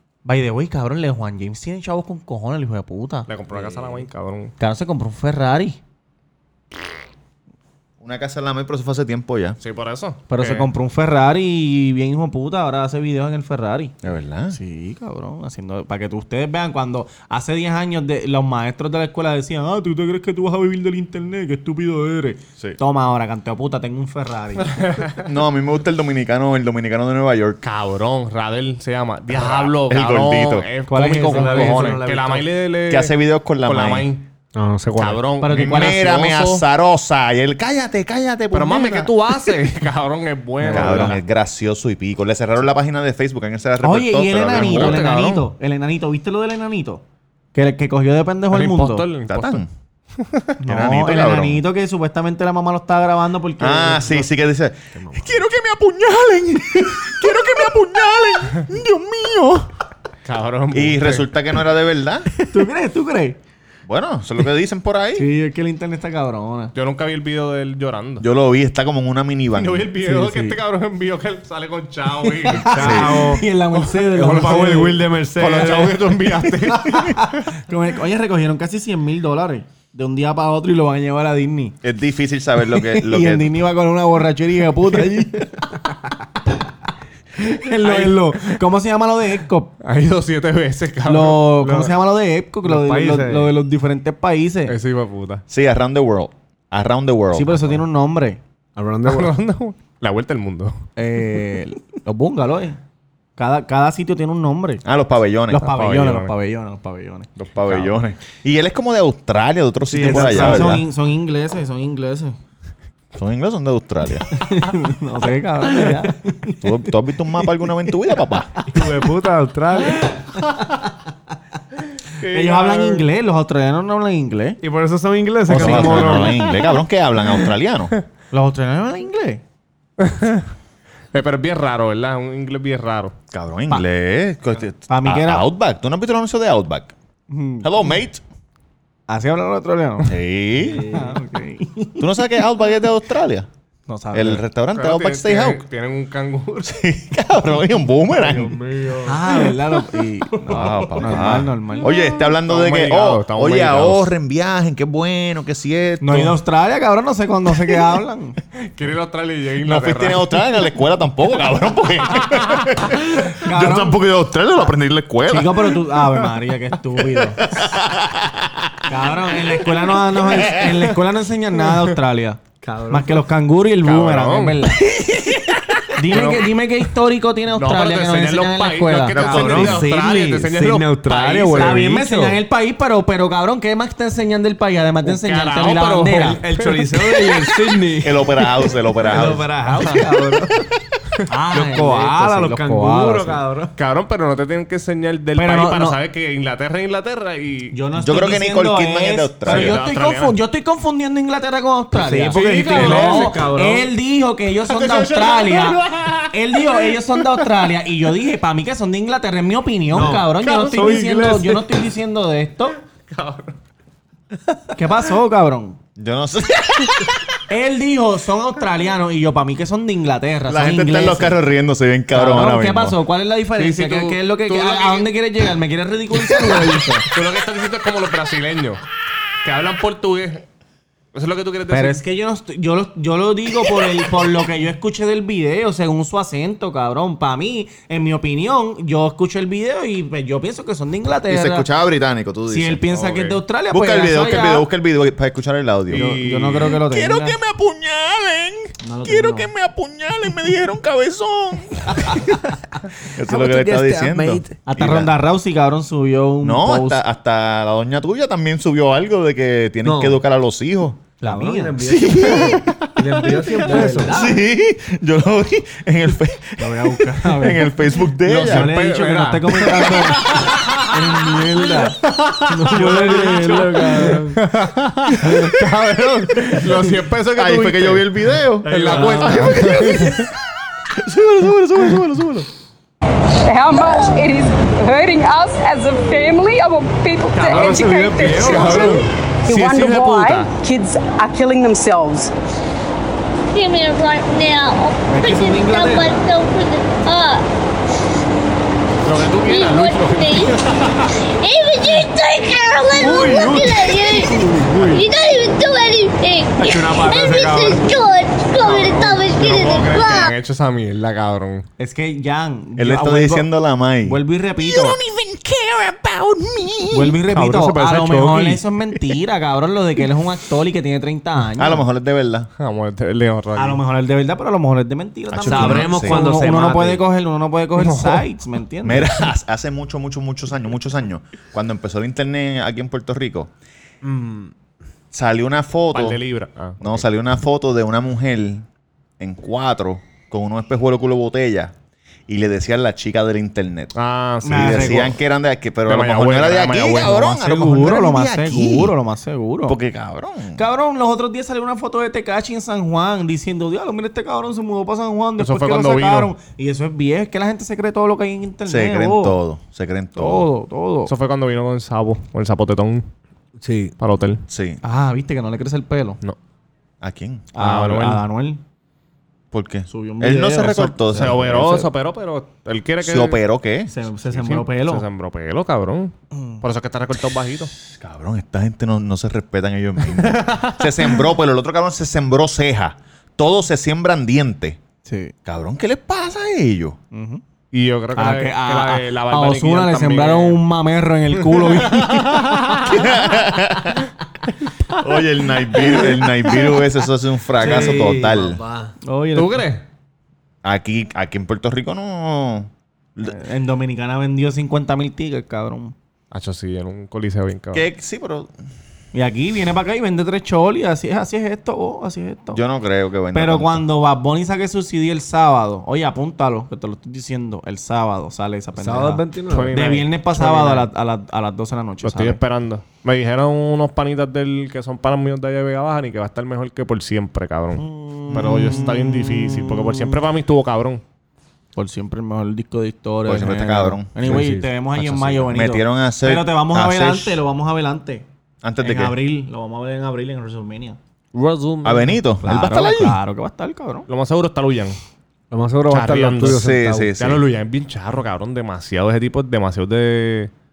By the way, cabrón, le Juan James tiene chavos con cojones, el hijo de puta. Le compró la casa a la Wayne, cabrón. Cabrón se compró un Ferrari. Una casa en la May, pero eso fue hace tiempo ya. Sí, por eso. Pero se Eh, compró un Ferrari bien hijo de puta. Ahora hace videos en el Ferrari. De verdad. Sí, cabrón. Haciendo, para que tú- ustedes vean, cuando hace 10 años de, los maestros de la escuela decían, ah, ¿tú te crees que tú vas a vivir del internet? Qué estúpido eres. Sí. Toma ahora, canteo puta, tengo un Ferrari. No, a mí me gusta el dominicano, el dominicano de Nueva York. Cabrón, Radel se llama. Diablo, El cabrón. gordito. Es ¿Cuál es cómico ese? con No la he visto, no cojones. la he Que la visto. May le... le- Que hace videos con la, Eh, con la May. May. No, no sé cuál. Cabrón. Pero que es cuál es Mira, me gracioso. azarosa. Y él, cállate, cállate. Pero mami, puñeta. ¿qué tú haces? cabrón, es bueno. Cabrón, ¿verdad? es gracioso y pico. Le cerraron la página de Facebook. A él se la Oye, reportó, y el pero hablan enanito, el mucho. cabrón. enanito, el enanito, ¿viste lo del enanito? Que, que cogió de pendejo El el mundo. impostor, el impostor. Tatán. No, Enanito, el cabrón. enanito que supuestamente la mamá lo estaba grabando porque. Ah, sí, sí que dice. Quiero que me apuñalen. Quiero que me apuñalen. Dios mío. Cabrón. este, Y embuste. resulta que no era de verdad. ¿Tú crees? ¿Tú crees? Bueno, eso es lo que dicen por ahí. Sí, es que el internet está cabrona. Yo nunca vi el video de él llorando. Yo lo vi, está como en una minivan. Yo vi el video Sí, que sí. este cabrón envió que él sale con chavo y Chao. Y en la Mercedes. la Con Power Mercedes. Wheel de con los chavos que Mercedes. tú enviaste. Como el- Oye, recogieron casi 100 mil dólares de un día para otro y lo van a llevar a Disney. Es difícil saber lo que. Lo y que en Disney va con una borrachería de puta allí. En lo- en lo- ¿Cómo se llama lo de EPCOP? ha ido siete veces, cabrón. Lo- ¿Cómo Lo- se llama lo de EPCOP? Lo, los de- lo- países. lo de los diferentes países. Ese hijo de puta. Sí, Around the World. Around the World. sí, pues. pero eso tiene un nombre. Around the world. La vuelta al mundo. Eh, los bungalows. Cada, cada sitio tiene un nombre. Ah, los pabellones. Los Ah, pabellones, pabellones. los pabellones, los pabellones. Los pabellones. Y él es como de Australia, de otro sitio Sí, por exacto. allá, Son, ¿verdad? son in- son ingleses, son ingleses. Son ingleses, son de Australia. no sé, cabrón. ya. ¿Tú, tú has visto un mapa alguna vez en tu vida, papá? Hijo de puta, Australia. Ellos hablan inglés, los australianos no hablan inglés. Y por eso son ingleses. No, que son son australianos, monos. Oh, no hablan inglés, cabrón, que hablan australiano. ¿Los australianos hablan inglés? Eh, pero es bien raro, ¿verdad? Un inglés bien raro. Cabrón, inglés. pa' mí que era- Mm. Outback. ¿Tú no has visto el anuncio de Outback? Hello, mate. ¿Así hablan los australianos? Sí. Ah, ok. ¿Tú no sabes que Outback es de Australia? No sabes. El restaurante Claro, Outback tienen- Steakhouse. tienen- Tienen un canguro. Sí, cabrón, y un boomerang. Ah, ¿verdad? Lo- y- Ah, papá. Normal, normal. Oye, está hablando Estamos de que, medicados, oh, estamos oye, medicados. ahorren, viajen, qué bueno, qué cierto. No he ido a Australia, cabrón. No sé cuándo, no sé qué hablan. Quiere ir a Australia y llega a No Inglaterra. fuiste ni a Australia ni a la escuela tampoco, cabrón, porque yo Cabrón. tampoco he ido a Australia, lo aprendí en la escuela. Chico, pero tú... Ave María, qué estúpido. Cabrón, en la escuela no, no- en la escuela no enseñan nada de Australia. Más que los canguros y el Cabrón. boomerang, es verdad. Dime, qué, dime qué histórico tiene No, pero Australia te que nos enseñan enseñan los en la países. escuela. No, es que te Cabrón, enseñan de Australia, te Sydney, enseñan Sydney, los Australia, países. huele Está bien, me bicho. enseñan el país, pero, pero cabrón, ¿qué más te enseñan del país? Además de enseñarte carajo, a mí la pero- bandera. El choriceo de el Sydney. El Opera House, el Opera El House. Opera House, cabrón. Ah, Los el- koalas, sí, los koalas, canguros, sí. cabrón. Cabrón, pero no te tienen que enseñar del Pero país no- para no. saber que Inglaterra es Inglaterra y... Yo, no Yo estoy creo que diciendo Nicole Kidman es de Pero yo, Australia. Sí, estoy australiana. confu- yo estoy confundiendo Inglaterra con Australia. Sí, porque dijiste cabrón. ingleses, No, cabrón. Él dijo que ellos son de Australia. Él dijo, ellos son de Australia. Y yo dije, para mí que son de Inglaterra, es mi opinión, No, cabrón. Yo no, cabrón, estoy soy diciendo, inglés. yo no estoy diciendo de esto. ¿Qué pasó, cabrón? Yo no sé. Él dijo, son australianos. Y yo, para mí que son de Inglaterra. La son gente está en los ingleses. carros riéndose bien cabrón Cabrón, ahora ¿Qué mismo. pasó? ¿Cuál es la diferencia? Sí, sí, ¿Qué, tú- qué es lo que, tú lo a, que- a dónde quieres llegar? ¿Me quieres ridiculizar? o lo dices? Tú lo que estás diciendo es como los brasileños, que hablan portugués. Eso es lo que tú quieres decir. Pero es que yo no estoy- yo lo, yo lo digo por el, por lo que yo escuché del video, según su acento, cabrón. Para mí, en mi opinión, yo escucho el video y pues, yo pienso que son de Inglaterra. Y se escuchaba británico, tú dices. si él piensa ok. que es de Australia, Busca pues el video, eso busca el ya- video, busca el video para escuchar el audio. Yo, yo no creo que lo tenga. me apuñalen. No lo Quiero tengo. que me apuñalen. Me dijeron cabezón. Eso es lo que le está diciendo. Hasta Y la- Ronda Rousey, cabrón, subió un No, post. hasta, hasta la doña tuya también subió algo de que tienen No. que educar a los hijos. La Cabrón, mía. le envió 100 pesos. Y le envió 100 pesos. Sí, yo lo vi en el, fe- voy a buscar. A ver. en el Facebook de Los Yo ella. le he dicho que no esté comentando. Es mierda. Yo le digo, cabrón. cabrón. Los 100 pesos que Ahí fue que yo vi el video. en Ah. la cuenta. súbelo, súbelo, súbelo, súbelo, súbelo. how much it is hurting us as a family, our people, to Cabrón, ese video educate their es peor, children. cabrón. You Sí, es wonder hijo de why puta. kids are killing themselves. Give me a right now. Es que I son de just got Inglaterra. myself in the up. Lo que tú You quieras, Luis. lo wouldn't que- be. Even you think, Carolyn, we're looking at you. You don't even do anything. hecho una pata ese Everything's good. Come in and tell me Yo get no in puedo creer the que club. han hecho esa mierda, cabrón. Es que Jan. Él yo le está ah, vuelvo- diciendo a la May. Vuelvo y repito. even care about me. Vuelvo y Cabrón, se repito, parece a a lo mejor Chucky. eso es mentira, cabrón, lo de que él es un actor y que tiene 30 años. Ah, A lo mejor es de verdad. Vamos, este te- Leo A lo Rayo. mejor es de verdad, pero a lo mejor es de mentira Hacho, también. Sabremos Sí. cuando uno, se uno no mate. puede coger, uno no puede coger sites, ¿me entiendes? Mira, hace mucho, mucho, muchos años, muchos años, cuando empezó el internet aquí en Puerto Rico, Mm. salió una foto. Par de libra. Ah, No, salió una foto de una mujer en cuatro con unos espejuelos culo botella y le decían la chica del internet. Ah, sí. Y Me decían recuerdo. que eran de aquí, pero De a lo mejor no Mayagüez, era de era aquí, Mayagüez, lo cabrón. más a lo mejor no seguro, era lo ni más de aquí. seguro, lo más seguro. Porque cabrón. Cabrón, los otros días salió una foto de Tecachi en San Juan diciendo, diablo, mira este cabrón se mudó para San Juan, Eso después fue que lo cuando vino. sacaron. Y eso es viejo, es que la gente se cree todo lo que hay en internet. Se creen bobo. todo, se creen todo. Todo, todo. Eso fue cuando vino con el sapo, con el zapotetón Sí. para el hotel. Sí. Ah, viste que no le crece el pelo. No. ¿A quién? A, A Anuel. Anuel. a Anuel. ¿Por qué? Subió un Él no video, se recortó. Se operó, se operó, pero él quiere que. ¿Se operó qué? Se, se Sí, sembró sí, pelo. Se sembró pelo, cabrón. Por eso es que está recortado bajito. Cabrón, esta gente no, no se respetan ellos mismos. se sembró, pero el otro cabrón se sembró ceja. Todos se siembran dientes. Sí. Cabrón, ¿qué les pasa a ellos? Ujú. Y yo creo que Ah, la- que que a, la de- la barba a de Ozuna Nicky le Jam sembraron también. un mamerro en el culo. Oye, el Nibiru, el Nibiru ese, eso es un fracaso total. Oye, ¿Tú crees? Aquí, aquí en Puerto Rico no. en Dominicana vendió 50 mil tickets, cabrón. Hacho, sí, en un coliseo bien cabrón. Que sí, pero Y aquí viene para acá y vende tres cholis. Así es, así es esto, oh, así es esto. yo no creo que venda. Pero tanto. cuando Bad Bunny saque su CD el sábado, oye, apúntalo, que te lo estoy diciendo, el sábado sale esa pendejada. Sábado 29. De viernes para sábado a, la- a la- a las 12 de la noche. Pues Lo estoy sale. esperando. Me dijeron unos panitas del que son panas míos de allá de Vega Baja y que va a estar mejor que por siempre, Mm. cabrón. Pero yo está bien difícil, porque por siempre para mí estuvo cabrón. Por siempre el mejor disco de historia. Por siempre del está género. este cabrón. Anyway, Sí, sí. te vemos ahí Hacho, en sí. mayo, Benito. Metieron a Seth- Pero te vamos a, a ver Seth- antes, lo vamos a ver antes. Antes de en que. abril, lo vamos a ver en abril en WrestleMania. A Benito. Claro, Él va a estar allí. claro que va a estar, cabrón. Lo más seguro está Luyan. Lo más seguro va a estar en los Charreando. tuyos Sí, sentado. sí. Ya no, Luyan es bien charro, cabrón. Demasiado ese tipo, es demasiado de.